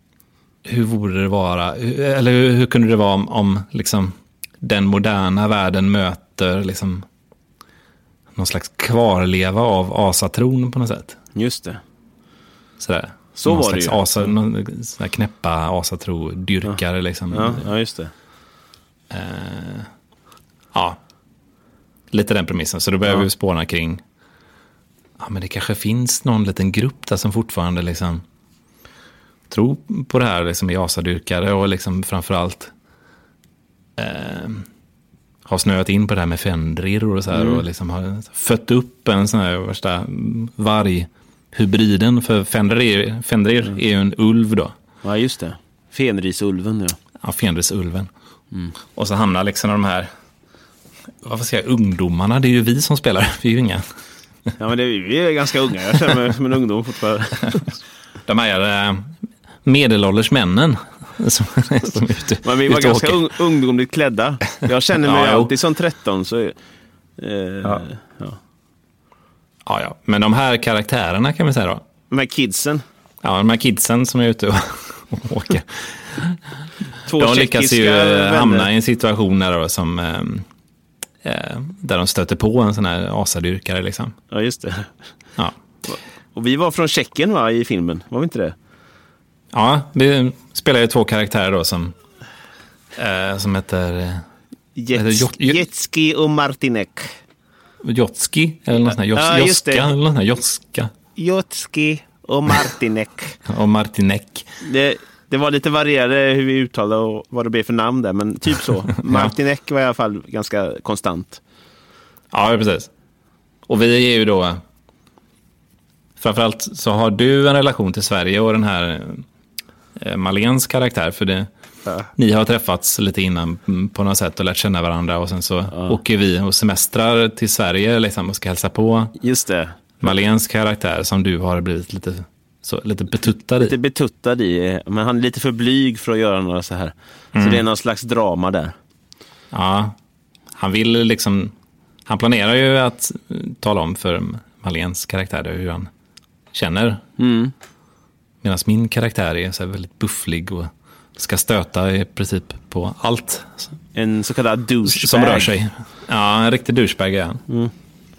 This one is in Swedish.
hur vore det vara, hur- eller hur, hur kunde det vara om, om liksom den moderna världen möter liksom någon slags kvarleva av asatron på något sätt. Just det. Sådär. Så någon var det slags ju. Asa, någon sån här knäppa asatro-dyrkare liksom. Ja, ja just det. Eh, ja, lite den premissen. Så då börjar Ja. vi spåna kring, ja men det kanske finns någon liten grupp där som fortfarande liksom tror på det här liksom är asadyrkare och liksom framförallt eh, har snöat in på det här med fendrir och så här och liksom har fött upp en sån här värsta varghybriden för fendrir, fendrir är ju en ulv då. Ja, just det. Fenrisulven, ja. Ja, Fenrisulven. Och så hamnar liksom de här, varför säger jag ungdomarna? Det är ju vi som spelar, vi är ju inga. Ja, men det, vi är ganska unga. Jag känner mig som en ungdom fortfarande. De här eh, medelålders männen som, som är ute, Men vi var ute och ganska åker. un, ungdomligt klädda. Jag känner mig Ja, jo. alltid som 13. Så, eh, ja. Ja, ja. Men de här karaktärerna kan vi säga då. De här kidsen. Ja, de här kidsen som är ute och, och åker. Två De lyckas tjeckiska ju eh, vänner. hamna i en situation där, då, som, eh, eh, där de stöter på en sån här asadyrkare. Liksom. Ja, just det. Ja. Och vi var från Tjeckien va, i filmen? Var vi inte det? Ja, vi spelar ju två karaktärer då som, eh, som heter eh, Eller Jets, Jot- Jetski och Martinek. Jotski, eller något sånt här, Jots, Ja, just Joska, det. eller något sånt här, Joska Jotski och Martinek. och Martinek. det, det var lite varierade hur vi uttalade och vad det blev för namn där, men typ så. Martinek var i alla fall ganska konstant. Ja, precis. Och vi är ju då... Framförallt så har du en relation till Sverige och den här eh, Malens karaktär, för det, Ja. ni har träffats lite innan mm, på något sätt och lärt känna varandra och sen så åker vi och semestrar till Sverige liksom, och ska hälsa på Just det. Malens karaktär som du har blivit lite, så, lite betuttad i. Lite betuttad i, eh, men han är lite för blyg för att göra några så här. Mm. Så det är någon slags drama där. Ja, han vill liksom... Han planerar ju att eh, tala om för Malens karaktär då hur han känner. Mm. Medan min karaktär är så här väldigt bufflig och ska stöta i princip på allt En så kallad douchebag. Mm. som rör sig. Ja, en riktig douchebag är han.